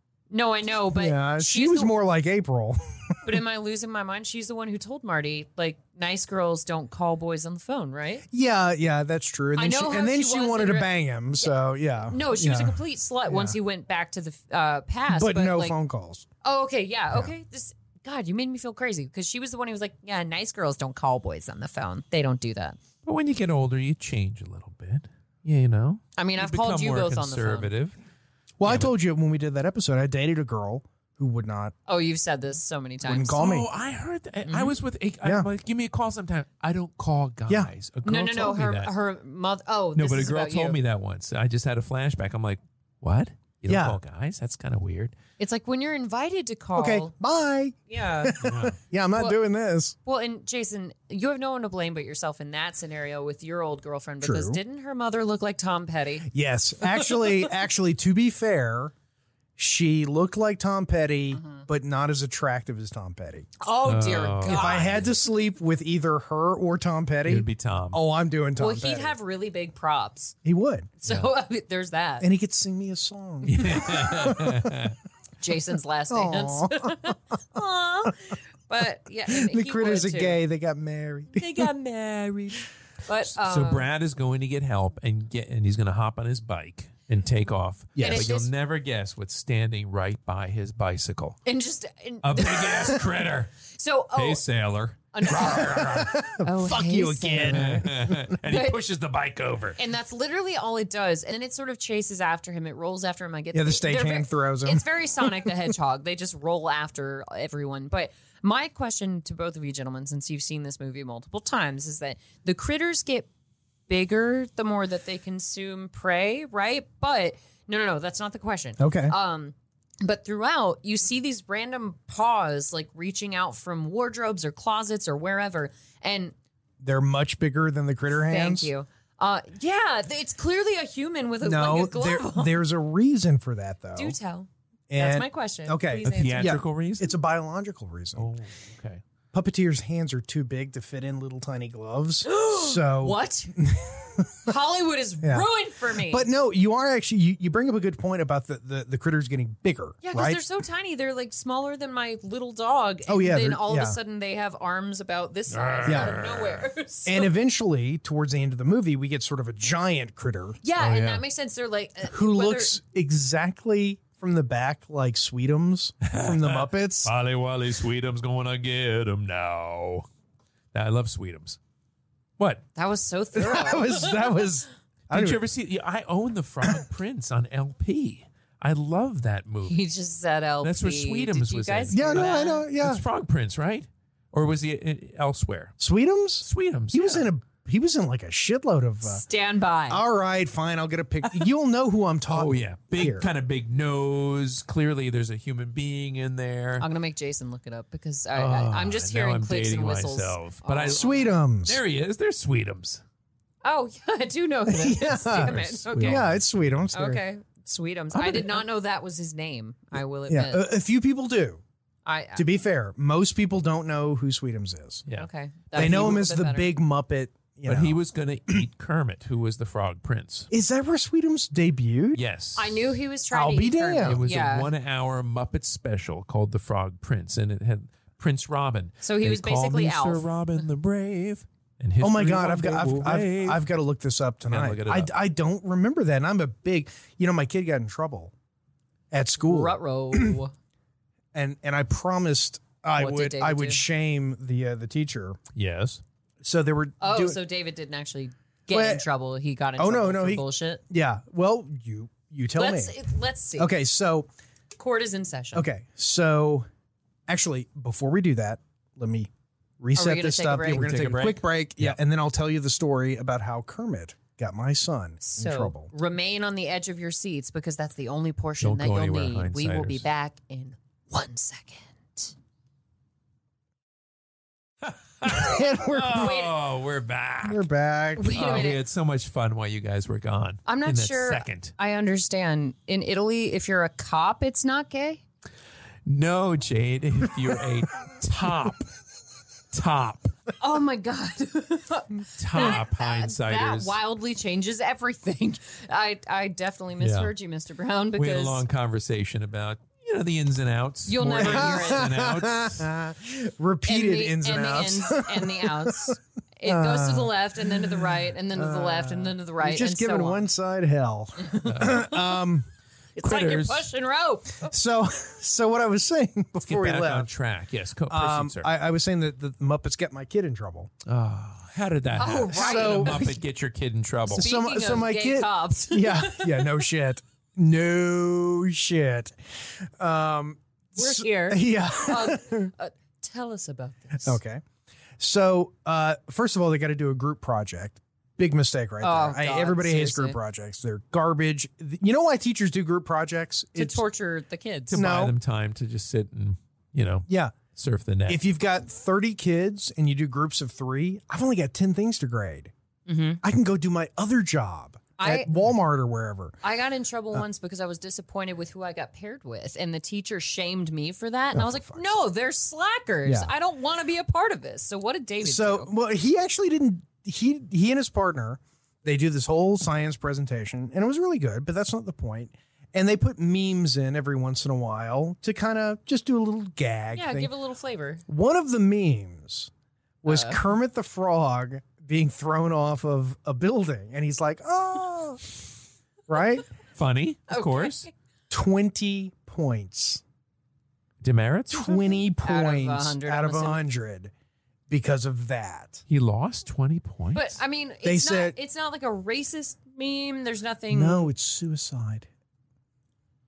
No, I know, but yeah, she she's was the- more like April. But am I losing my mind? She's the one who told Marty like nice girls don't call boys on the phone, right? yeah, yeah, that's true. And I then, know she, how and then she she, was wanted in to re- bang him. So, yeah. No, she was a Yeah. complete slut once he went back to the uh, past. But, no like, phone calls. Oh, okay, yeah, okay. This God, you made me feel crazy because she was the one who was like, "Yeah, nice girls don't call boys on the phone. They don't do that." But when you get older, you change a little bit. Yeah, you know. I mean, You I've called become you more both on the phone. conservative. Well, I told you when we did that episode, I dated a girl who would not Oh, you've said this so many times. wouldn't call me. Oh, I heard that. Mm-hmm. I was with. A, Yeah. I'm like, give me a call sometime. I don't call guys. Yeah. A girl No, no, no. told me Her, that. her mother. Oh, no, this but a is girl about told you. me that once. I just had a flashback. I'm like, what? You don't Yeah. call guys? That's kind of weird. It's like when you're invited to call. Okay, bye. Yeah. Yeah. Yeah, I'm not Well- doing this. well, and Jason, you have no one to blame but yourself in that scenario with your old girlfriend because True. didn't her mother look like Tom Petty? Yes, actually, actually, to be fair, she looked like Tom Petty, Uh-huh. but not as attractive as Tom Petty. Oh, dear Oh. God. If I had to sleep with either her or Tom it Petty, would be Tom. oh, I'm doing Tom well, he'd Petty. have really big props. he would, So I mean, there's that. and he could sing me a song. Jason's last dance. Aw. But yeah, and the he critters are would, too. gay. They got married. They got married. But um, so Brad is going to get help and get, and he's going to hop on his bike and take off. Yes. but it's you'll just- never guess what's standing right by his bicycle. and just and, A big ass critter. so oh, Hey, sailor. oh, hey, and he But- pushes the bike over. And that's literally all it does. And then it sort of chases after him. It rolls after him. I get Yeah, the they're stagehand very- throws him. It's very Sonic the Hedgehog. They just roll after everyone. But my question to both of you gentlemen, since you've seen this movie multiple times, is that the critters get bigger the more that they consume prey, right? But no, no, no, that's not the question. Okay. Um, but throughout, you see these random paws like reaching out from wardrobes or closets or wherever, and They're much bigger than the critter hands. Thank you. Uh, yeah, th- it's clearly a human with a, No, like a glove. there, on. there's a reason for that though. Do tell. and That's my question. okay. Please answer. Theatrical reason? it's a biological reason. oh, okay. Puppeteers' hands are too big to fit in little tiny gloves. so What? Hollywood is ruined for me. But no, you are actually you, you bring up a good point about the the, the critters getting bigger, yeah, because right? they're so tiny, they're like smaller than my little dog. Oh, yeah, And then they're- all yeah. of a sudden they have arms about this size Yeah. out of nowhere. So- and eventually, towards the end of the movie, we get sort of a giant critter yeah, and Oh, yeah. that makes sense. They're like uh, who whether- looks exactly from the back like Sweetums from the Muppets. Ollie Wally Sweetums gonna get him now. I love Sweetums. What? That was so thorough. that was that was. I don't Did you even, ever see? yeah, I own the Frog Prince on LP. I love that movie. he just said LP. That's where Sweetums Did you was guys in. yeah, hear no, that? I know. uh, Yeah, It's Frog Prince, right? Or was he uh, elsewhere? Sweetums. Sweetums. He was yeah. in a he was in like a shitload of. Uh, Stand by. all right, fine. I'll get a pic. You'll know who I'm talking. Oh yeah, Here. big kind of big nose. Clearly, there's a human being in there. I'm gonna make Jason look it up because I, Ah, I, I'm just now hearing I'm clicks and dating whistles. myself, but I- Sweetums. There he is. There's Sweetums. Oh yeah, I do know that. Yeah. Damn it. Okay. Yeah, it's Sweetums. There. Okay. Sweetums. I did not know that was his name. I will admit. uh, Yeah, a, a few people do. I, To be fair, most people don't know who Sweetums is. Yeah. okay. they That- know him would've as been the better. big Muppet. You But know. he was going to eat Kermit, who was the Frog Prince. Is that where Sweetums debuted? Yes, I knew he was trying I'll to be eat Kermit. damned. It was yeah. a one-hour Muppet special called "The Frog Prince," and it had Prince Robin. So he They was call basically me Sir Alf. Robin the Brave. And Oh my history God, one I've day got will I've, I've, rave. I've got to look this up tonight. look it I, up. I don't remember that, and I'm a big. You know, my kid got in trouble at school, Rutrow. and and I promised I What did would David I would do? shame the uh, the teacher. yes. So they were. oh, do- so David didn't actually get Well, in trouble. He got in oh, no, trouble no, for he- bullshit. yeah. Well, you you tell let's me. let's see. Okay, so Court is in session. Okay, so actually, before we do that, let me reset gonna this take a up. break? Yeah, We're we're going gonna to take take a a break? quick break. Yeah, Yeah. and then I'll tell you the story about how Kermit got my son So in trouble. remain on the edge of your seats because that's the only portion Don't that go you'll anywhere, need. We will be hindsighters. back in one second. and we're, Oh, we're back. we're back. Wait a Oh, we minute. had so much fun while you guys were gone. I'm not in that sure. Second, I understand. In Italy, if you're a cop, it's not gay. no, Jade. If you're a top, top, Oh my god. top hindsighters, That wildly changes everything. I I definitely misheard you, Mr. Brown, we had a because long conversation about you know the ins and outs. You'll More never hear it. ins and outs. Repeated ins and, the outs. ins and the outs. It goes to the left and then to the right and then to the left and then to the right. You're just and so giving on. one side hell. um, It's like you're Critters. pushing rope. so, so what I was saying Get before we back on left, track. Yes, co- proceed, um, sir. I, I was saying that the Muppets got my kid in trouble. oh, how did that? Oh, happen? How right. did So- a Muppet get your kid in trouble? So- Speaking so of my gay kid- cops. Yeah, yeah, no shit, no shit. Um, We're so- here. Yeah. Uh, uh, tell us about this. Okay. So, uh, first of all, they got to do a group project. Big mistake right Oh, there. God, I, everybody hates seriously. group projects. They're garbage. Th- You know why teachers do group projects? To torture the kids. to buy no. them time to just sit and you know yeah. surf the net. If you've got 30 kids and you do groups of three, I've only got 10 things to grade. Mm-hmm. I can go do my other job I- at Walmart or wherever. I got in trouble Uh. once because I was disappointed with who I got paired with, and the teacher shamed me for that. Oh, And I was like, "No, they're slackers. Yeah. I don't want to be a part of this." So what did David So, do? well, he actually didn't. He he and his partner, they do this whole science presentation, and it was really good. But that's not the point. And they put memes in every once in a while to kind of just do a little gag. Yeah, thing. give a little flavor. One of the memes was Uh. Kermit the Frog being thrown off of a building, and he's like, "Oh, right." Funny, of Okay. course. Twenty points. Demerits. Twenty Out of a points hundred, out I'm of a assuming. hundred because of that. He lost twenty points. But I mean, it's They not. said- it's not like a racist meme. There's nothing. No, it's suicide.